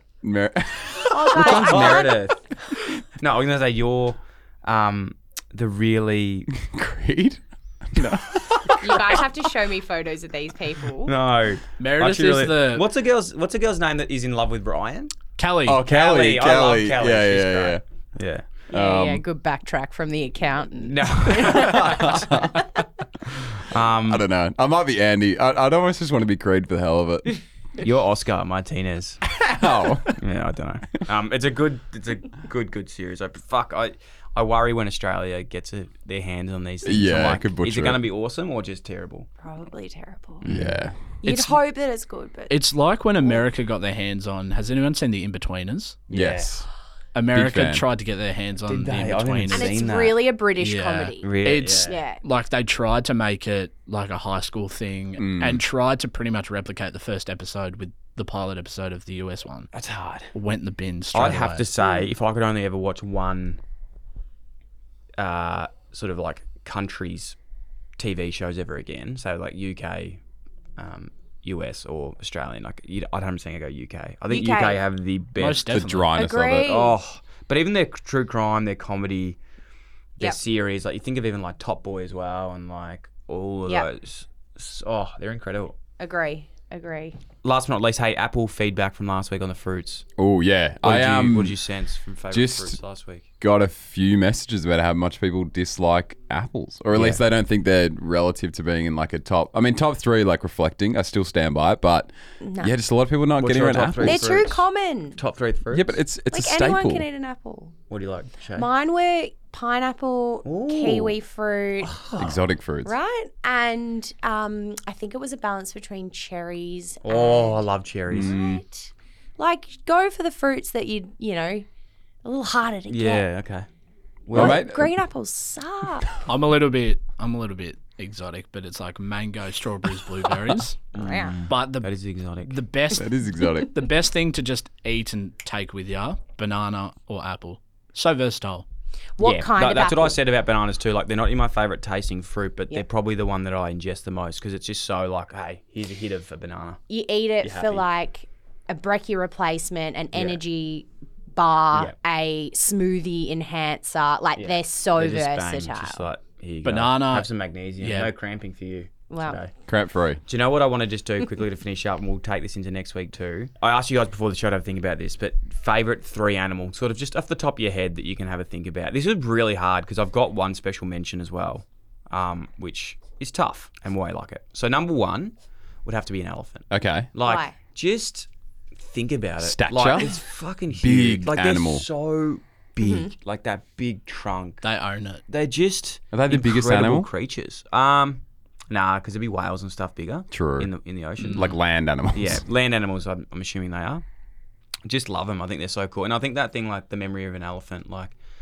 Mer- Oh, guys, John's Meredith. No, I'm gonna say you're um the really Creed. you guys have to show me photos of these people. no. Meredith Actually, is really- the what's a girl's what's a girl's name that is in love with Brian? Kelly. Oh, Kelly, Kelly. I love Kelly. Kelly, Yeah, she's yeah, yeah. Yeah. Yeah, yeah, good backtrack from the accountant. No. I um, don't know. I might be Andy. I, I'd almost just want to be Creed for the hell of it. you're Oscar Martinez. oh, Yeah, I don't know. Um, it's a good, it's a good, good series. I fuck, I, I worry when Australia gets a, their hands on these things. I'm Yeah, it like, could Is butcher it going to it. be awesome or just terrible? Probably terrible. yeah. You'd hope that it's good, but It's like when America got their hands on. Has anyone seen the Inbetweeners? Yes. America fan. tried to get their hands on Did they? the I haven't Inbetweeners. and seen it's that. really a British Yeah. comedy. Really? It's yeah. Yeah. like they tried to make it like a high school thing Mm. and tried to pretty much replicate the first episode with the pilot episode of the US one. that's hard. Went in the bin straight I'd have away. to say, if I could only ever watch one, uh, sort of like countries TV shows ever again, so like UK, um, US or Australian, like you'd, I'd 100% go UK. I think UK. UK, have the best. Most The definitely. dryness of Agree. it. Oh, but even their true crime, their comedy, their Yep. series, like you think of even like Top Boy as well, and like all of Yep. those. S- Oh, they're incredible. Agree. Agree. Last but not least, hey, Apple feedback from last week on the fruits. Oh, yeah. What I did, you, um, what did you sense from favorite just- fruits last week? got a few messages about how much people dislike apples, or at least they don't think they're relative to being in like a top. I mean, top three, like reflecting, I still stand by it, but yeah, just a lot of people not What's getting your around top apples. three? They're Fruits. too common. Top three fruits. Yeah, but it's it's a Like staple. anyone can eat an apple. what do you like? Shay? Mine were pineapple, Ooh. kiwi fruit, Exotic fruits. right? And um, I think it was a balance between cherries. oh, I love cherries. and- Like, go for the fruits that you, you know, a little harder to get. Yeah. Okay. Well, Like, mate, green apples suck. I'm a little bit I'm a little bit exotic, but it's like mango, strawberries, blueberries. Mm. Yeah. but the That is exotic. the best that is exotic. the best thing to just eat and take with you, banana or apple. So versatile. What Yeah, kind that- of That's apple? what I said about bananas too. Like they're not in my favorite tasting fruit, but they're probably the one that I ingest the most because it's just so like, hey, here's a hit of a banana. You eat it for happy. like a brekkie replacement, an energy bar, Yeah. a smoothie enhancer. Like, they're so They're just bang, versatile. just like, here you Banana. Go. Have some magnesium. Yeah. No cramping for you. Wow. today. Crap free. Do you know what I want to just do quickly to finish up, and we'll take this into next week too. I asked you guys before the show to have a think about this, but favorite three animal, sort of just off the top of your head that you can have a think about. This is really hard because I've got one special mention as well, um, which is tough and why I like it. So number one would have to be an elephant. Okay. Like Why? just think about it. Stature? Like it's fucking huge. Big like animal. they're so big. Like that big trunk. They own it. They're just Are they the biggest incredible animal? creatures. Um Nah, because it'd be whales and stuff bigger. True. In the in the ocean. like land animals. Yeah, land animals. I'm, I'm assuming they are. Just love them. I think they're so cool. And I think that thing, like the memory of an elephant, like